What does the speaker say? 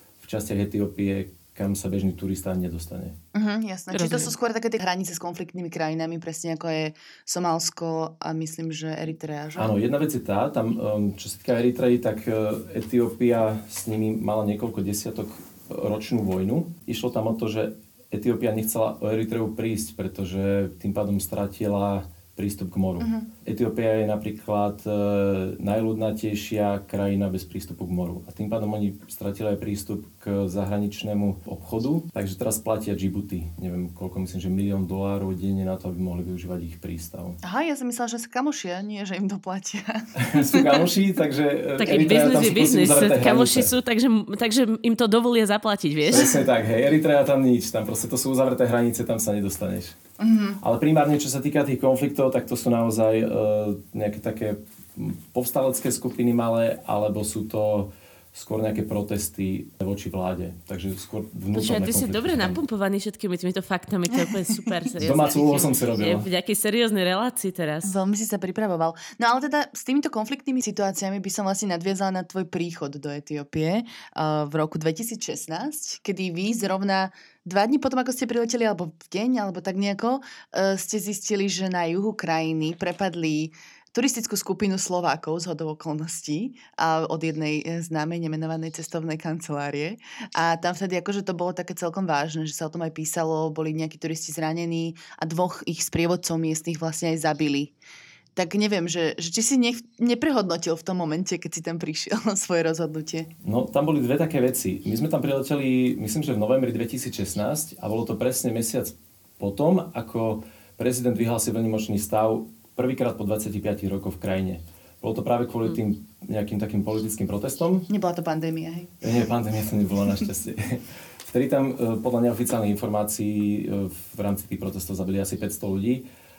v častiach Etiópie, kam sa bežný turista nedostane. Uh-huh, jasné. Či to sú skôr také tie hranice s konfliktnými krajinami, presne ako je Somálsko a myslím, že Eritrea, že? Áno, jedna vec je tá, tam, um, čo sa týka Eritreji, tak uh, Etiópia s nimi mala niekoľko desiatok ročnú vojnu. Išlo tam o to, že Etiópia nechcela o Eritreu prísť, pretože tým pádom stratila prístup k moru. Uh-huh. Etiópia je napríklad e, najľudnatejšia krajina bez prístupu k moru. A tým pádom oni stratili aj prístup k zahraničnému obchodu, takže teraz platia Djibouti. Neviem, koľko myslím, že milión dolárov denne na to, aby mohli využívať ich prístav. Aha, ja som myslela, že sa kamošia, nie, že im to platia. sú kamoši, takže... E, tak biznis je biznis. Kamoši sú, takže, takže im to dovolia zaplatiť, vieš? Presne tak, hej, Eritrea tam nič, tam proste to sú uzavreté hranice, tam sa nedostaneš. Mm-hmm. Ale primárne, čo sa týka tých konfliktov, tak to sú naozaj uh, nejaké také povstalecké skupiny malé, alebo sú to skôr nejaké protesty voči vláde. Takže skôr vnútorné ty si dobre napumpovaný všetkými týmito faktami, to je úplne super. Domácu úlohu som si robil. Je v nejakej serióznej relácii teraz. Veľmi si sa pripravoval. No ale teda s týmito konfliktnými situáciami by som vlastne nadviazala na tvoj príchod do Etiópie uh, v roku 2016, kedy vy zrovna dva dní potom, ako ste prileteli, alebo v deň, alebo tak nejako, uh, ste zistili, že na juhu krajiny prepadli turistickú skupinu Slovákov z hodov okolností a od jednej e, známej nemenovanej cestovnej kancelárie. A tam vtedy akože to bolo také celkom vážne, že sa o tom aj písalo, boli nejakí turisti zranení a dvoch ich sprievodcov miestnych vlastne aj zabili. Tak neviem, že, že či si ne, neprehodnotil v tom momente, keď si tam prišiel na svoje rozhodnutie. No, tam boli dve také veci. My sme tam prileteli, myslím, že v novembri 2016 a bolo to presne mesiac potom, ako prezident vyhlásil veľmi stav prvýkrát po 25 rokoch v krajine. Bolo to práve kvôli hm. tým nejakým takým politickým protestom. Nebola to pandémia, hej? Nie, pandémia to nebola našťastie. Vtedy tam e, podľa neoficiálnych informácií e, v rámci tých protestov zabili asi 500 ľudí,